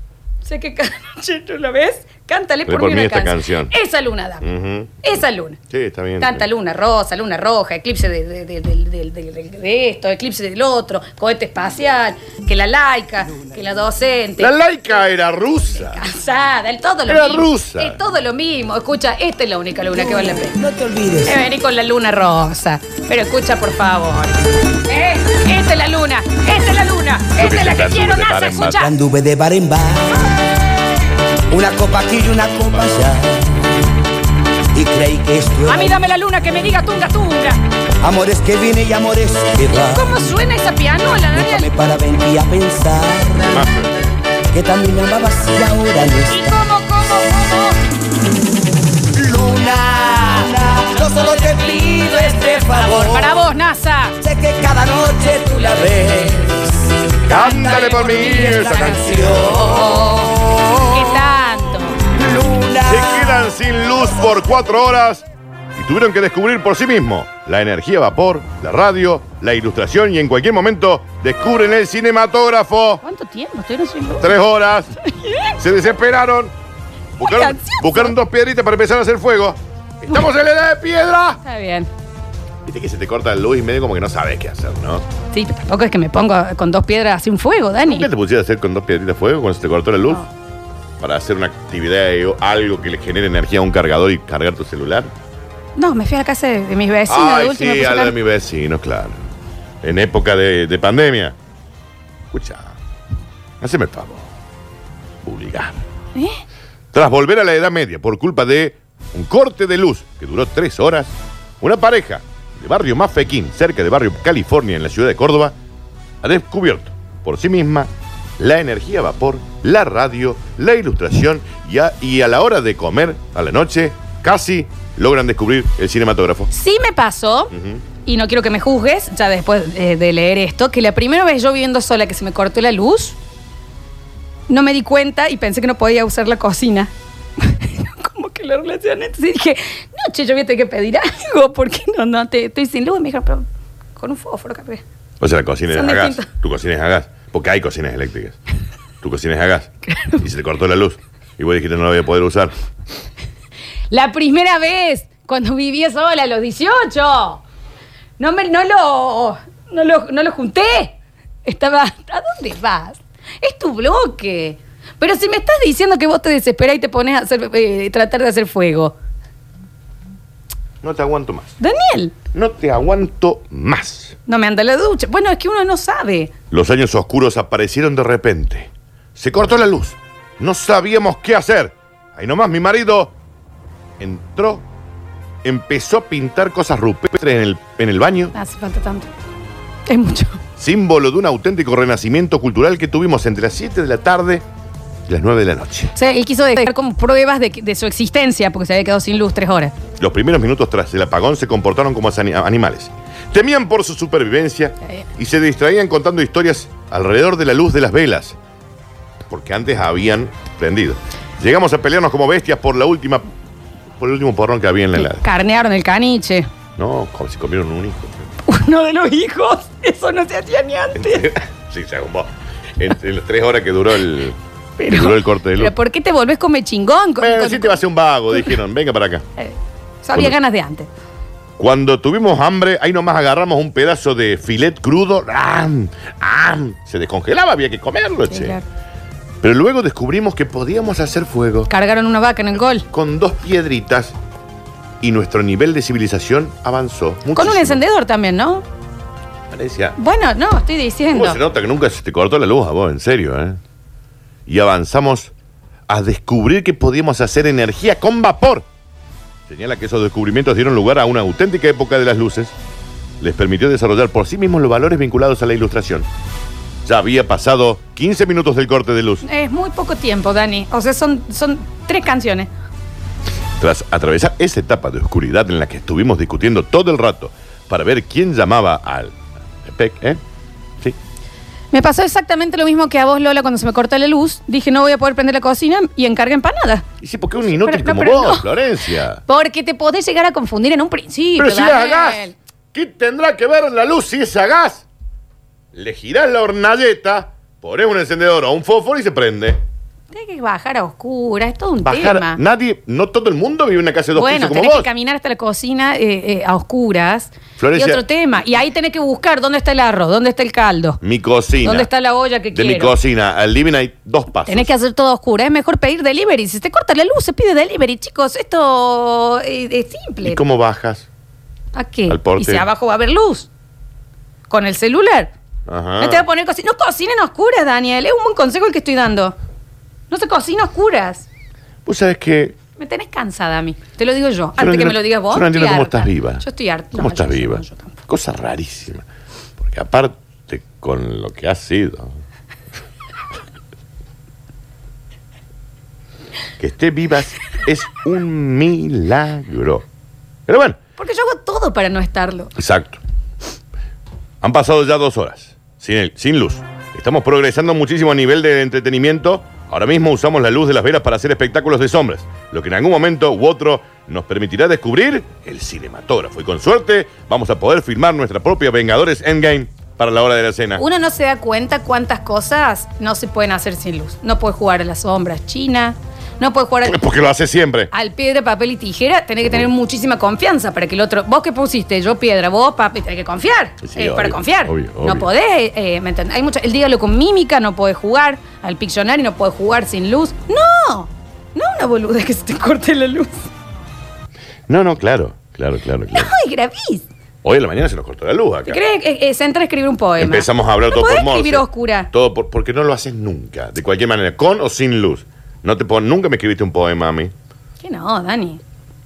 Sé que ca- che, ¿no la ves? Cántale por, Por mí mí una esta canción. canción. Esa luna, dame. Ujú. Esa luna. Sí, está bien. Tanta luna rosa, luna roja, eclipse de, de- de- del- del- del- del- de esto, eclipse del otro, cohete espacial, que la laica, que la docente. La laica era rusa. Casada, el todo lo Era mismo. rusa. Es todo lo mismo. Escucha, esta es la única luna que vale la pena. No te olvides. Eh, vení con la luna rosa. Pero escucha, por favor. Eh, Esta es la luna, esta es la luna, esta es la que Yo que quiero, te NASA, paren, escucha. Anduve de bar en bar. Una copa aquí y una copa allá. Y creí que esto A era mí dame la luna que me diga tunga, tunga. amores que viene y amores que va. ¿Cómo suena esa pianola, Nunca me Daniel? paraba en ti a pensar Más- que también me amabas y ahora no ¿Y estás. cómo, cómo, cómo? Luna, yo solo te pido este favor. Para vos, NASA. Sé que cada noche tú la ves. Cántale por mí esa canción. ¿Qué tanto? Luna. Se quedan sin luz por cuatro horas y tuvieron que descubrir por sí mismos la energía a vapor, la radio, la ilustración y en cualquier momento descubren el cinematógrafo. ¿Cuánto tiempo? Estoy no sin luz. Tres horas. Se desesperaron. Buscaron, buscaron dos piedritas para empezar a hacer fuego. Estamos en la edad de piedra. Está bien. Viste que se te corta la luz y medio como que no sabes qué hacer, ¿no? Sí, tampoco es que me pongo con dos piedras así un fuego, Dani. ¿Qué te pusieras a hacer con dos piedritas de fuego cuando se te cortó la luz? eh, Para hacer una actividad o algo que le genere energía a un cargador y cargar tu celular. No, me fui a la casa de, de mis vecinos. de pues, Ay, última, me sí, puse a a la de ver. mis vecinos, claro. En época de, de pandemia. Escucha, haceme el favor. Publicar. ¿Eh? Tras volver a la Edad Media por culpa de un corte de luz que duró tres horas, una pareja de barrio Mafequín, cerca de barrio California, en la ciudad de Córdoba, ha descubierto por sí misma la energía a vapor, la radio, la ilustración y a, y a la hora de comer, a la noche, casi logran descubrir el cinematógrafo. Sí me pasó, y no quiero que me juzgues, ya después eh, de leer esto, que la primera vez yo viviendo sola que se me cortó la luz, no me di cuenta y pensé que no podía usar la cocina. Como que la relación. Entonces dije, no, che, yo voy a tener que pedir algo, porque no, no, te- estoy sin luz. Y me dijeron, pero con un fósforo, capaz. O sea, la cocina es Son a gas. distintos. Tu cocina es a gas. Porque hay cocinas eléctricas. Tu cocina es a gas. Y se te cortó la luz. Y vos dijiste no la voy a poder usar. La primera vez, cuando vivía sola, a los 18. No, me, no, lo, no, lo, no lo junté. Estaba, ¿a dónde vas? Es tu bloque. Pero si me estás diciendo que vos te desesperás y te pones a hacer, eh, tratar de hacer fuego. No te aguanto más. Daniel, No te aguanto más. no me anda la ducha. Bueno, es que uno no sabe. Los años oscuros aparecieron de repente. Se cortó la luz. No sabíamos qué hacer. Ahí nomás mi marido entró, empezó a pintar cosas rupestres en el, en el baño, No Ah, hace falta tanto. Es mucho. símbolo de un auténtico renacimiento cultural que tuvimos entre las 7 de la tarde y las 9 de la noche. O sea, él quiso dejar como pruebas de, que- de su existencia porque se había quedado sin luz tres horas. Los primeros minutos tras el apagón se comportaron como asani- animales. Temían por su supervivencia Eh. y se distraían contando historias alrededor de la luz de las velas, porque antes habían prendido. Llegamos a pelearnos como bestias por la última, por el último porrón que había en la helada. Carnearon el caniche. No, como si comieron un hijo. Uno de los hijos. Eso no se hacía ni antes. sí, según vos. En, en las tres horas que duró el, que Pero- duró el corte de luz. ¿Pero por qué te volvés come chingón? Con- Bueno, con- sí te va a hacer un vago, dijeron. Venga para acá. eh, yo había Bueno. ganas de antes. Cuando tuvimos hambre, ahí nomás agarramos un pedazo de filet crudo. ¡Am! ¡Am! Se descongelaba, había que comerlo, che. claro. Pero luego descubrimos que podíamos hacer fuego Cargaron una vaca en el gol. con dos piedritas y nuestro nivel de civilización avanzó. Con muchísimo. un encendedor también, ¿no? Parecía- Bueno, no, estoy ¿Cómo se diciendo. nota que nunca se te cortó la luz a vos, en serio, eh? Y avanzamos a descubrir que podíamos hacer energía con vapor. Señala que esos descubrimientos dieron lugar a una auténtica época de las luces. Les permitió desarrollar por sí mismos los valores vinculados a la ilustración. Ya había pasado 15 minutos del corte de luz. Es muy poco tiempo, Dani. O sea, son, son tres canciones. Tras atravesar esa etapa de oscuridad en la que estuvimos discutiendo todo el rato para ver quién llamaba al PEC, ¿eh? Sí. Me pasó exactamente lo mismo que a vos, Lola, cuando se me cortó la luz. Dije, no voy a poder prender la cocina y encargué empanadas. Y sí, porque un inútil Pero- como no, pero vos, no. Florencia. Porque te podés llegar a confundir en un principio. Pero si es a gas, Daniel. ¿qué tendrá que ver la luz si es a gas? Le girás la hornalleta, pones un encendedor o un fósforo y se prende. Tenés que bajar a oscuras, es todo un Bajar. tema. Nadie, no todo el mundo vive en una casa de dos Bueno, pisos como tenés que vos. caminar hasta la cocina eh, eh, a oscuras. Florencia. Y otro tema. Y ahí tenés que buscar dónde está el arroz, dónde está el caldo. Mi cocina. ¿Dónde está la olla que De mi quiero? cocina al living hay dos pasos. Tenés que hacer todo a oscura. Es mejor pedir delivery. Si te corta la luz, se pide delivery, chicos. Esto eh, es simple. ¿Y cómo bajas? ¿A qué? al porte. Y si abajo va a haber luz. Con el celular. Ajá. No te va a poner cocina. No cocinen a oscuras, Daniel. Es un buen consejo el que estoy dando. No se cocina a oscuras. Vos sabés que Me tenés cansada a mí. Te lo digo yo. Yo no Antes que me entiendo- lo digas vos. Yo no estoy entiendo cómo harta. estás viva. Yo estoy harta. ¿Cómo No, estás yo- viva? no, yo tampoco. Cosa rarísima. Porque aparte, con lo que has sido. que esté vivas es un milagro. Pero bueno, Porque yo hago todo para no estarlo. exacto. Han pasado ya dos horas. Sin, el- sin luz. Estamos progresando muchísimo a nivel de entretenimiento. Ahora mismo usamos la luz de las velas para hacer espectáculos de sombras, lo que en algún momento u otro nos permitirá descubrir el cinematógrafo. Y con suerte vamos a poder filmar nuestra propia Vengadores Endgame para la hora de la cena. Uno no se da cuenta cuántas cosas no se pueden hacer sin luz. No puedes jugar a las sombras chinas, no puedes jugar al, Porque lo hace siempre. al piedra, papel y tijera. Tenés que tener muchísima confianza para que el otro. Vos que pusiste, yo piedra, vos papel, tenés que confiar. Sí, eh, obvio, para confiar. obvio, obvio. No podés, eh, ¿me entendés? Hay mucho, el dígalo con mímica, no podés jugar. Al Pictionary no podés jugar sin luz. ¡No! No una boluda que se te corte la luz. No, no, claro. Claro, claro, No, claro. es gravísimo. Hoy en la mañana se nos cortó la luz acá. ¿Te crees? Eh, eh, se entra a escribir un poema. Empezamos a hablar no todo podés por Morse. escribir oscura. Todo por- porque no lo haces nunca, de cualquier manera, con o sin luz. No te pon- nunca me escribiste un poema a mí. Que no, Dani.